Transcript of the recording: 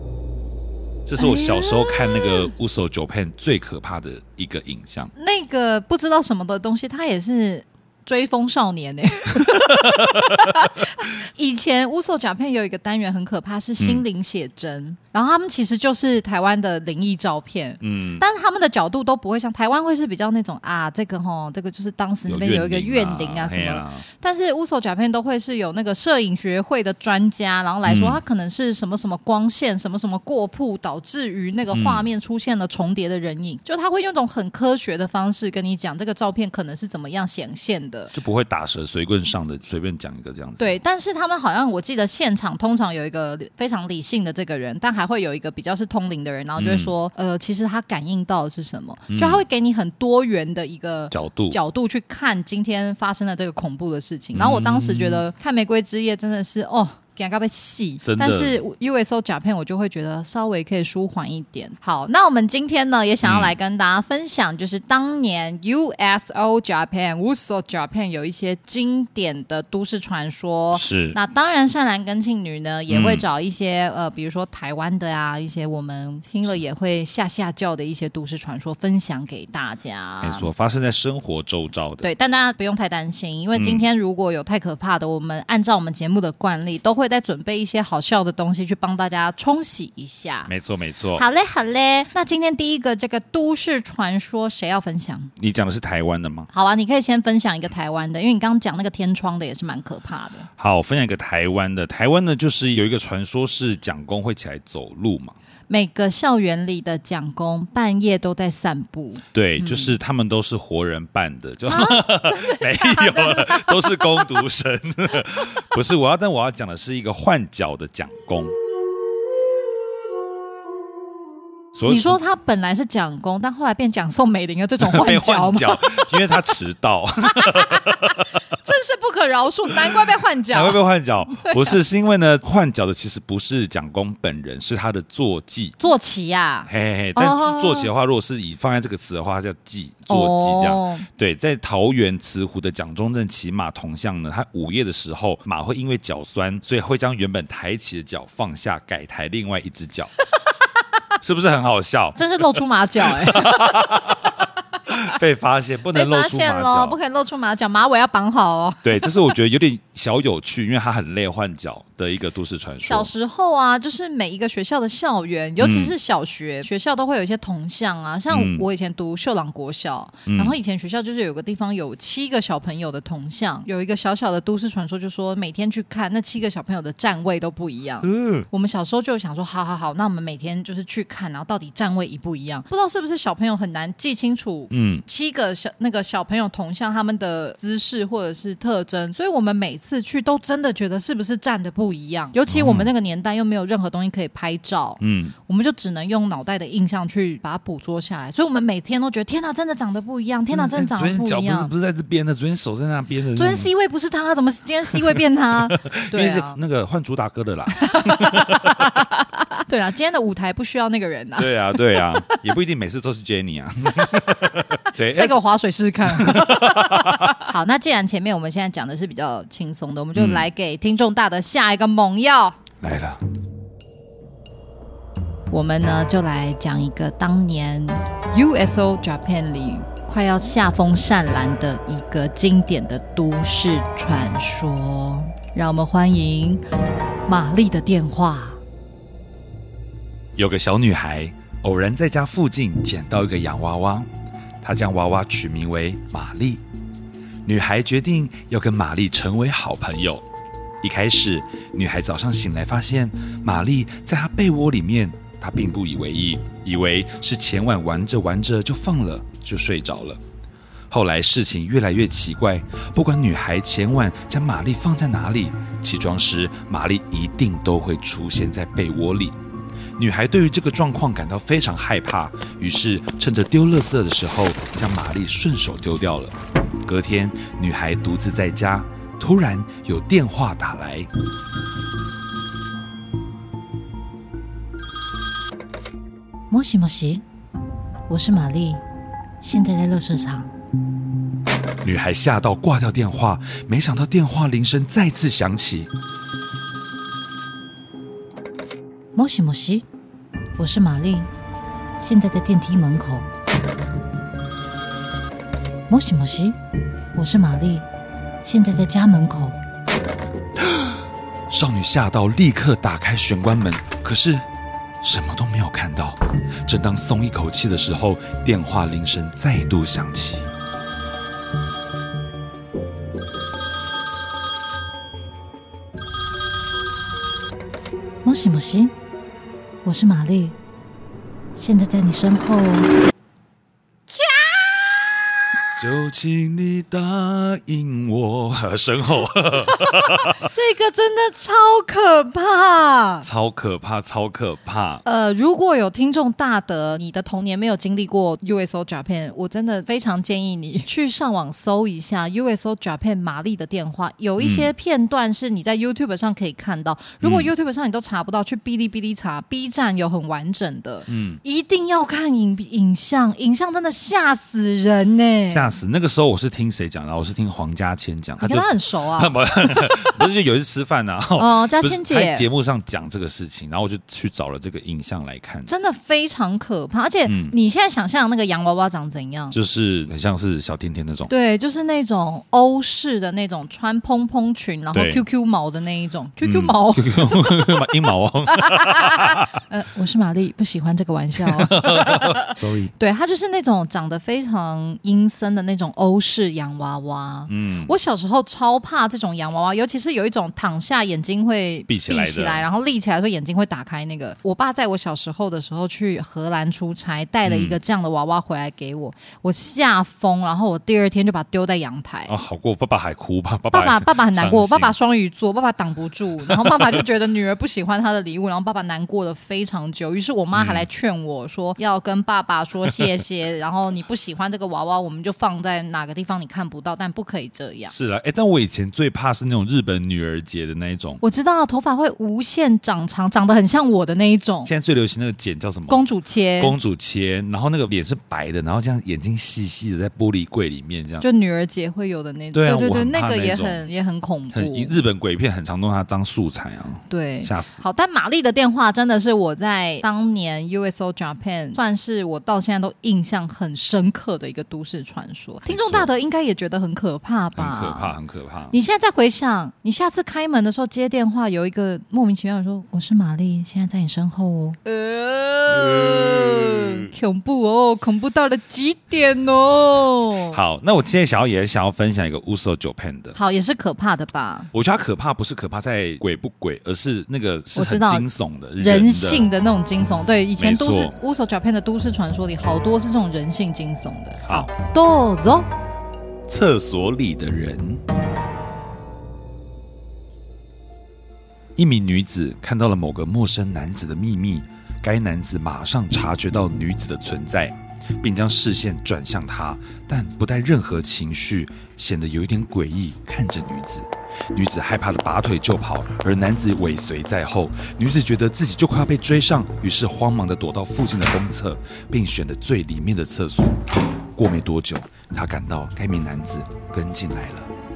这是我小时候看那啊个《乌手九片》最可怕的一个影像。那个不知道什么的东西，它也是追风少年 呢、以前乌索甲片有一个单元很可怕，是心嗯灵写真，然后他们其实就是台湾的灵异照片。嗯，但是他们的角度都不会像台湾会是比较那种啊，这个吼，这个就是当时嗯那边有一个怨灵啊什嘿么的，啊但是乌手甲片都会是有那个摄影学会的专家，然后来说，嗯他可能是什么什么光线、什么什么过曝，导致于那个画面出现了重叠的人影。就他会用一种很科学的方式跟你讲，这个照片可能是怎么样显现的。就不会打蛇随棍上的，随便讲一个这样子。，对，但是他们好像我记得现场通常有一个非常理性的这个人，但还会有一个比较是通灵的人，然后就会说，呃，其实他感应到的是什么，就他会给你很多元的一个角度嗯角度去看今天发生的这个恐怖的事情。然后我当时觉得看《玫瑰之夜》真的是哦。尴尬被戏真，的但是 USO 甲片我就会觉得稍微可以舒缓一点。好，那我们今天呢也想要来跟大家分享，就是当年 USO Japan、USO Japan 有一些经典的都市传说。是嗯那当然，善男跟庆女呢也会找一些、呃，比如说台湾的啊，一些我们听了也会吓吓叫的一些都市传说分享给大家。没错，发生在生活周遭的。啊对，但大家不用太担心，因为今天如果有太可怕的，我们按照我们节目的惯例，都会再准备一些好笑的东西去帮大家冲洗一下。没错，没错。好嘞，好嘞。那今天第一个这个都市传说，谁要分享？你讲的是台湾的吗？好啊，你可以先分享一个台湾的，因为你刚刚讲那个天窗的也是蛮可怕的。好，分享一个台湾的。台湾呢，就是有一个传说是蒋公会起来走路嘛。每个校园里的蒋公半夜都在散步，对，嗯就是他们都是活人扮的，啊就、 没有了，都是工读生。 不是，我要但我要讲的是一个换脚的蒋公。所以你说他本来是蒋公，但后来变蒋宋美龄的这种 换被角换吗？脚，因为他迟 到，真是不可饶恕，难怪被换 还角会。被换脚。啊不是，是因为呢，换脚的其实不是蒋公本人，是他的坐骑。坐骑呀、嘿嘿嘿，但哦是坐骑的话，如果是以放在这个词的话，它叫骑坐骑这样。哦对，在桃园慈湖的蒋中正骑马铜像呢，他午夜的时候，马会因为脚酸，所以会将原本抬起的脚放下，改抬另外一只 脚，是不是很好笑？真是露出马脚哎、被发现不被能露发出现马喽，不脚。可以露出马脚，马尾要绑好哦。对，这是我觉得有点小有趣，因为它很累换脚的一个都市传小说。时候啊，就是每一个学校的校园，尤其是小学、学校都会有一些铜像啊。像嗯我以前读秀朗国小，然后以前学校就是有个地方有七个小朋友的铜像，有一个小小的都市传说，就说每天去看那七个小朋友的站位都不一样。嗯，我们小时候就想说，好好好，那我们每天就是去看，然后到底站位一不一样？不知道是不是小朋友很难记清楚，嗯，七个小那个小朋友同像他们的姿势或者是特征，所以我们每次去都真的觉得是不是站的不一样？尤其我们那个年代又没有任何东西可以拍照，嗯，我们就只能用脑袋的印象去把它捕捉下来，所以我们每天都觉得天哪，真的长得不一样，天哪，真的长哎昨得天脚不一不是样不。是在这边的，昨天手在那边的。嗯哎昨天 C 位不是他，怎么今天 C 位变他？因为 对是啊，那个换主打歌的啦。对啊，今天的舞台不需要那个人啊。对啊，对啊，也不一定每次都是 Jenny 啊。 对，再给我划水试试看。 好，那既然前面我们现在讲的是比较轻松的，我们就来给听众大的下一个猛药。哎来了，我们呢就来讲一个当年 USO Japan 里快要下风善兰的一个经典的都市传说。让我们欢迎玛丽的电话。有个小女孩偶然在家附近捡到一个洋娃娃，她将娃娃取名为玛丽。女孩决定要跟玛丽成为好朋友。一开始，女孩早上醒来发现玛丽在她被窝里面，她并不以为意，以为是前晚玩着玩着就放了，就睡着了。后来事情越来越奇怪，不管女孩前晚将玛丽放在哪里，起床时玛丽一定都会出现在被窝里。女孩对于这个状况感到非常害怕，于是趁着丢垃圾的时候，将玛丽顺手丢掉了。隔天，女孩独自在家，突然有电话打来，もしもし，我是玛丽，现在在乐市场。女孩吓到挂掉电话，没想到电话铃声再次响起。もしもし，我是玛丽，现在在电梯门口。もしもし，我是玛丽，现在在家门口。少女吓到，立刻打开玄关门，可是什么都没有看到。正当松一口气的时候，电话铃声再度响起。もしもし，我是玛丽，现在在你身后哦。就请你答应我，身后 这个真的超可怕。超可怕，超可怕。呃，如果有听众大德，你的童年没有经历过 USO Japan，我真的非常建议你 去上网搜一下 USO Japan 玛丽的电话，有一些片段是你在 YouTube 上可以看到。如果 YouTube 上你都查不到，去哔哩哔哩查，B 站有很完整的。嗯，一定要看影影像，影像真的吓死人呢、吓死！那个时候我是听谁讲的？我是听黄家千讲，你就跟 他很熟啊 ？不不是就有一次吃饭呐、啊， 哦家千姐 不是她在节目上讲这个事情，然后我就去找了这个影像来看，真的非常可怕，而且你现在想象那个洋娃娃长怎样？就是很像是小甜甜那种，对，就是那种欧式的那种穿蓬蓬裙，然后对嗯 QQ 毛的那一种 QQ 毛。阴毛 哦哎呃，我是玛丽，不喜欢这个玩笑哦、 ，sorry，对，她就是那种长得非常阴森的那种欧式洋娃娃。嗯，我小时候超怕这种洋娃娃，尤其是有一种躺下眼睛会闭起来的然后立起来的时候眼睛会打开那个。我爸在我小时候的时候去荷兰出差，带了一嗯个这样的娃娃回来给我，我吓疯，然后我第二天就把它丢在阳台。啊，好过爸爸还哭吧，爸爸爸爸还爸爸很难过，伤爸心爸双鱼座，爸爸挡不住，然后爸爸就觉得女儿不喜欢他的礼物，然后爸爸难过了非常久。于是我妈还来劝我说要跟爸爸说谢 谢，然后你不喜欢这个娃娃，我们就放在哪个地方你看不到，但不可以这样。是啦，哎，但我以前最怕是那种日本女儿节的那一种，我知道头发会无限长长，长得很像我的那一种现在最流行那个剪叫什么？公主切，公主切，然后那个脸是白的，然后这样眼睛细细的在玻璃柜里面这样，就女儿节会有的那种。啊对啊对我对，很那怕个那也种很也很恐怖很。日本鬼片很常用它当素材啊，对，吓死！好，但玛丽的电话真的是我在当年 USO Japan 算是我到现在都印象很深刻的一个都市传说。听众大德应该也觉得很可怕很吧？可怕，。很可怕。你现在再回想，你下次开门的时候接电话，有一个莫名其妙的说：“我是玛丽，现在在你身后哦。”呃，恐怖哦，恐怖到了极点哦。好，那我今天想要也想要分享一个 Uso Japan 的。好，也是可怕的吧？我觉得它可怕不是可怕在鬼不鬼，而是那个是我很知道惊悚的人的性的那种惊悚，对，以前没都市错乌索甲片的都市传说里，好多是这种人性惊悚的。好，豆走，厕所里的人。一名女子看到了某个陌生男子的秘密，该男子马上察觉到女子的存在，并将视线转向她，但不带任何情绪，显得有一点诡异，看着女子。女子害怕的拔腿就跑，而男子尾随在后。女子觉得自己就快要被追上，于是慌忙地躲到附近的公厕，并选了最里面的厕所。过没多久，她感到该名男子跟进来了。